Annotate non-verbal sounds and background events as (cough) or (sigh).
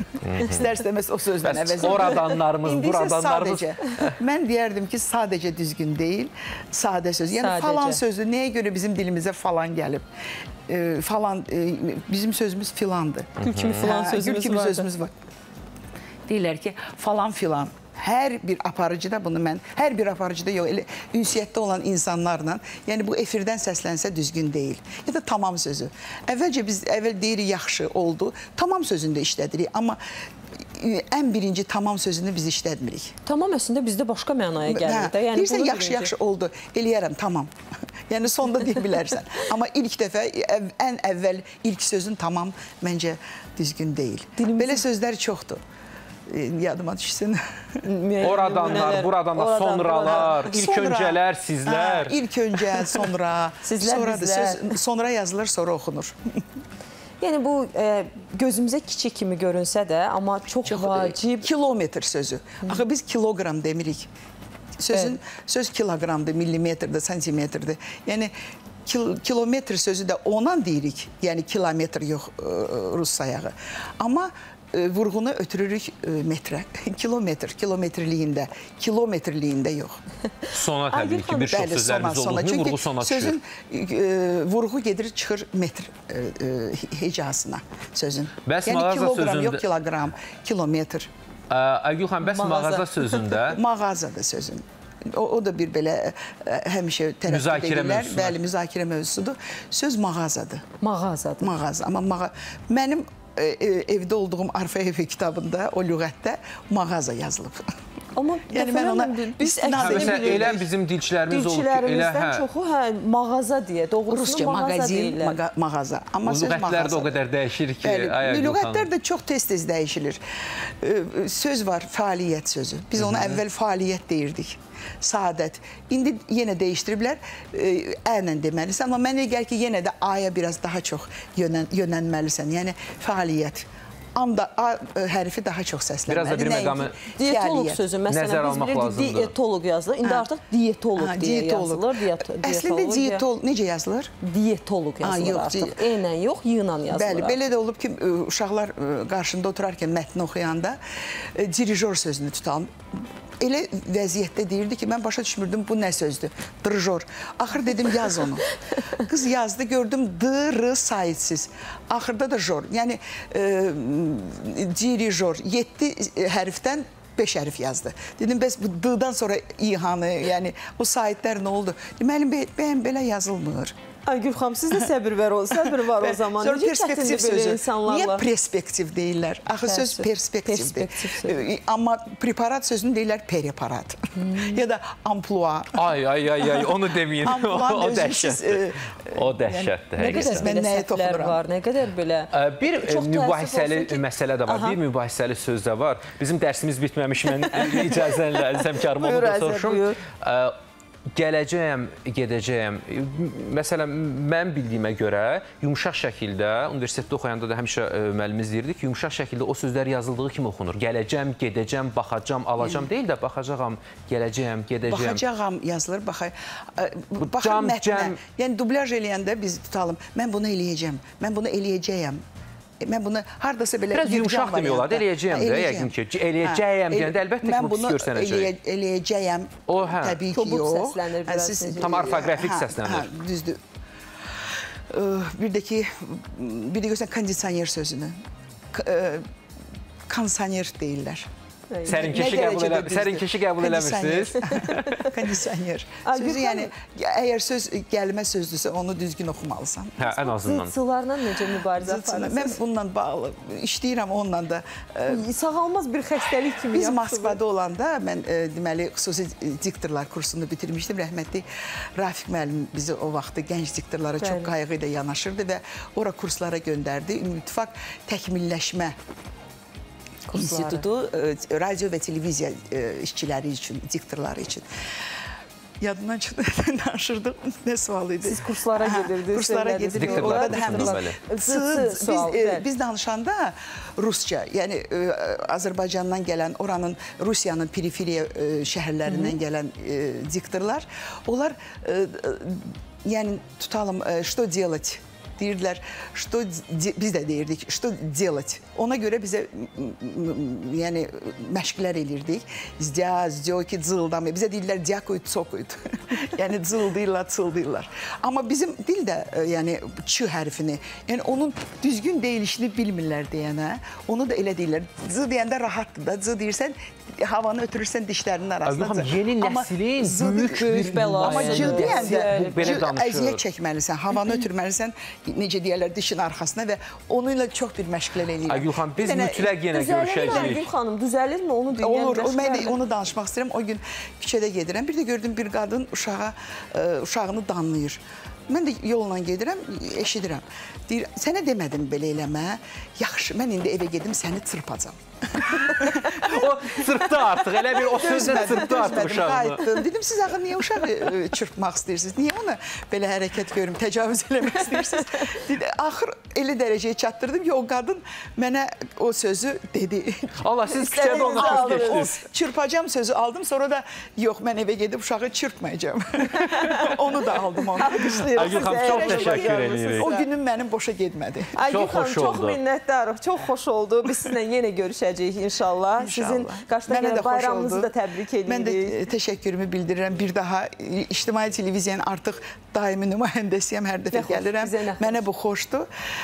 İstər-istəməz o sözdən əvəz oradanlarımız, buradanlarımız. Mən deyərdim ki, sadəcə düzgün deyil, sadə söz. Yəni Sadəcə. falan sözü nəyə görə bizim dilimizə falan gəlib? E, falan e, bizim sözümüz filandır. Gül kimi filan Hə, sözümüz gül kimi vardı. sözümüz var. Deyirlər ki, falan filan. Hər bir aparıcıda bunu mən, hər bir aparıcıda yox, elə ünsiyyətdə olan insanlarla, yəni bu efirdən səslənsə düzgün deyil. Ya da tamam sözü. Əvvəlcə biz əvvəl deyirik yaxşı oldu, tamam sözünü də işlədirik, amma ən birinci tamam sözünü biz işlətmirik. Tamam əslində bizdə başqa mənaya gəlir də. Hə, Yəni deyirsən bunu yaxşı birinci- yaxşı oldu, eləyərəm, tamam. (laughs) yəni sonda deyə bilərsən. Amma ilk dəfə əv, ən əvvəl ilk sözün tamam məncə düzgün deyil. Dilimizin- Belə sözlər çoxdur. E, Yadıma düşsün. Müəyyən Oradanlar, buradanlar, oradan, sonralar, buradan. ilk öncələr, sizlər. Hə, ilk öncə, sonra, (laughs) Sizlər, sonra da bizlər. söz sonra yazılır, sonra oxunur. (laughs) Yəni bu e, gözümüzə kiçik kimi görünsə də, amma çox, Çox vacib. kilometr sözü. Axı biz kiloqram demirik. Sözün söz kiloqramdır, millimetrdir, santimetrdir. Yəni kil, kilometr sözü də ondan deyirik. Yəni kilometr yox ə, rus sayağı. Amma ə, vurğunu ötürürük ə, metrə. (laughs) kilometr, kilometrliyində, kilometrliyində yox. Sona təbii ki, bir çox Bəli, sözlərimiz. Çünki Vurğu sona düşür. sözün ə, vurğu gedir, çıxır metr ə, ə, hecasına sözün. Bəs yəni mağaza kiloqram sözündə- yox, kiloqram, kilometr. Aygül xan, bəs Mağaza. mağaza sözündə (laughs) Mağazadır sözün. O, o da bir belə ə, həmişə tərəqqi edirlər. Bəli, müzakirə mövzusudur. Söz mağazadır. Mağazadır. Mağaza. Amma mağa... mənim evdə olduğum arfa evi kitabında o lüğətdə mağaza yazılıb. Amma Yəni mən ona biz əksini bilirik. elə bizim dilçilərimiz olur ki, elə hə. çoxu hə mağaza deyə, doğrusunu Rusca mağaza mağazin, mağa, mağaza. Amma söz də o qədər dəyişir ki, Bəli, ay Aygül lüğətlər də çox tez-tez dəyişilir. Söz var, fəaliyyət sözü. Biz ona əvvəl fəaliyyət deyirdik. Saadət. İndi yenə dəyişdiriblər. ə, Ə-lə deməlisən, amma mənə gəlir ki, yenə də A-ya biraz daha çox yönən, yönənməlisən. Yəni fəaliyyət. Anda A ə, hərfi daha çox səslənməli. Biraz da bir məqamı- fəaliyyət. sözü məsələn biz lazımdır. diyetoloq yazılır. İndi artıq diyetoloq Ha, deyə diyetoloq. yazılır. Əslində diyetol necə yazılır? diyetoloq yazılır yox, artıq. E ilə yox, y ilə yazılır. Bəli, belə də olub ki, ə, uşaqlar ə, qarşında oturarkən mətni oxuyanda dirijor sözünü tutalım. Elə vəziyyətdə deyirdi ki, mən başa düşmürdüm bu nə sözdür? Dirijor. Axır dedim yaz onu. (laughs) Qız yazdı, gördüm d r sayıdsız. Axırda da jor. Yəni e, dirijor 7 hərfdən 5 hərf yazdı. Dedim bəs bu d-dan sonra i-hanı, yəni o saytlar nə oldu? Deməli bə- bəyən belə yazılmır. Ay Gülxan, sizdə səbir var o, səbir var o zaman. Sonra perspektiv sözü. insanlarla? Niyə perspektiv deyirlər? Axı söz Təəssüf. perspektivdir. Perspektiv Amma preparat sözünü deyirlər preparat. Hmm. (laughs) ya da amplua. Ay ay ay ay onu deməyin. (laughs) Ampulan o dəhşətdir. e, O dəhşətdir. Nə qədər. Mən nəyə toxunuram? var, nə qədər belə Bir Çox e, mübahisəli məsələ də var. Aha. Bir mübahisəli söz də var. Bizim dərsimiz bitməmiş. Mən (laughs) icazənlə həmkarım onu da soruşum. Gələcəyəm, gedəcəyəm. Məsələn, mən bildiyimə görə yumşaq şəkildə universitetdə oxuyanda da həmişə ə, müəllimimiz deyirdi ki, yumşaq şəkildə o sözlər yazıldığı kimi oxunur. Gələcəm, gedəcəm, baxacam, alacam deyil də baxacağam, gələcəyəm, gedəcəyəm. Baxacağam yazılır, baxa. Bu Baxın cam, mətnə. Yəni dublyaj eləyəndə biz tutalım. Mən bunu eləyəcəm. Mən bunu eləyəcəyəm. E, Mən bunu hardasa belə Biraz bir yumşaq variantda- eləyəcəyəm də, yəqin ki, eləyəcəyəm deyəndə əlbəttə ki, mən bu pis bunu görsənəcək. eləyə- eləyəcəyəm. O, hə. Təbii ki, yox. səslənir biraz? Tam orfoqrafik səslənir. hə, Düzdür. Bir də ki, bir də görsən kondisioner sözünü. Kondisioner deyirlər. Sərinkeşi qəbul elə sərinkeşi qəbul eləmirsiniz? Kondisioner. Sözü yəni əgər söz gəlmə sözdürsə onu düzgün oxumalısan. Hə, ən azından. Zıtçılarla necə mübarizə Zıtçını- Mən aparırsınız? bununla bağlı işləyirəm onunla da. e, Sağalmaz bir xəstəlik kimi Biz Moskvada olanda mən e, deməli xüsusi diktorlar kursunu bitirmişdim. Rəhmətli Rafiq müəllim bizi o vaxtı gənc diktorlara çox qayğı ilə yanaşırdı və ora kurslara göndərdi. Ümidvaq təkmilləşmə Kursları. İnstitutu e, radio və televiziya e, işçiləri üçün, diktorları üçün yadından çıxdı danışırdıq. Nə sual idi? Siz kurslara gedirdiniz. Kurslara gedirdiniz. Orada da həm biz, biz, biz danışanda Rusca, yəni Azərbaycandan gələn, oranın, Rusiyanın periferiya şəhərlərindən gələn diktorlar, onlar yəni tutalım, что делать deyirdilər, "Что de biz də deyirdik, "Что делать?" Ona görə bizə yəni məşqlər elirdik. Zdya, zdyoki, cıldam. Bizə deyirlər "Дякую, цокуют." (laughs) yəni cıldayırlar, cıldayırlar. Amma bizim dil də e, yəni ç hərfini, yəni onun düzgün deyilişini bilmirlər deyənə, onu da elə deyirlər. C deyəndə rahatdır da, c deyirsən havanı ötürürsən dişlərinin arasına. C. yeni Amma nəslin böyük böyük bəlası. Amma cil- danışır. əziyyət çəkməlisən, havanı ötürməlisən, necə deyirlər, dişin arxasına və onunla çox bir məşqlər eləyirlər. Aygül xanım, biz mütləq yenə görüşəcəyik. Aygün xanım, düzəlirmi onu deyən Olur, mən də onu danışmaq istəyirəm. O gün küçədə gedirəm, bir də gördüm bir qadın uşağa ə, uşağını danlayır. Mən də yolla gedirəm, eşidirəm. Deyir, sənə demədim belə eləmə. Yaxşı, mən indi evə gedim səni çırpacam. (laughs) O çırpdı artıq. Elə bir o sözlə çırpdı artıq uşağını. qayıtdım. Dedim siz axı niyə uşağı ə, çırpmaq istəyirsiniz? Niyə ona belə hərəkət görüm, təcavüz (laughs) eləmək istəyirsiniz? Dedi, axır elə dərəcəyə çatdırdım ki, o qadın mənə o sözü dedi. (laughs) Allah siz küçədə İstədiyinizi xoş keçdiniz. O çırpacam sözü aldım. Sonra da yox mən evə gedib uşağı çırpmayacağam. Onu da aldım onu. Aygün xanım, çox təşəkkür edirik. O günüm mənim boşa getmədi. Aygün Çox xanım, çox minnətdarıq. Çox xoş oldu. Biz sizinlə yenə görüşəcəyik inşallah. Sizin İnşallah. qarşıda Mənə də gələn bayramınızı da təbrik edirik. Mən də e, təşəkkürümü bildirirəm. Bir daha e, ictimai televiziyanın artıq daimi nümayəndəsiyəm. Hər dəfə gəlirəm. Mənə bu xoşdur.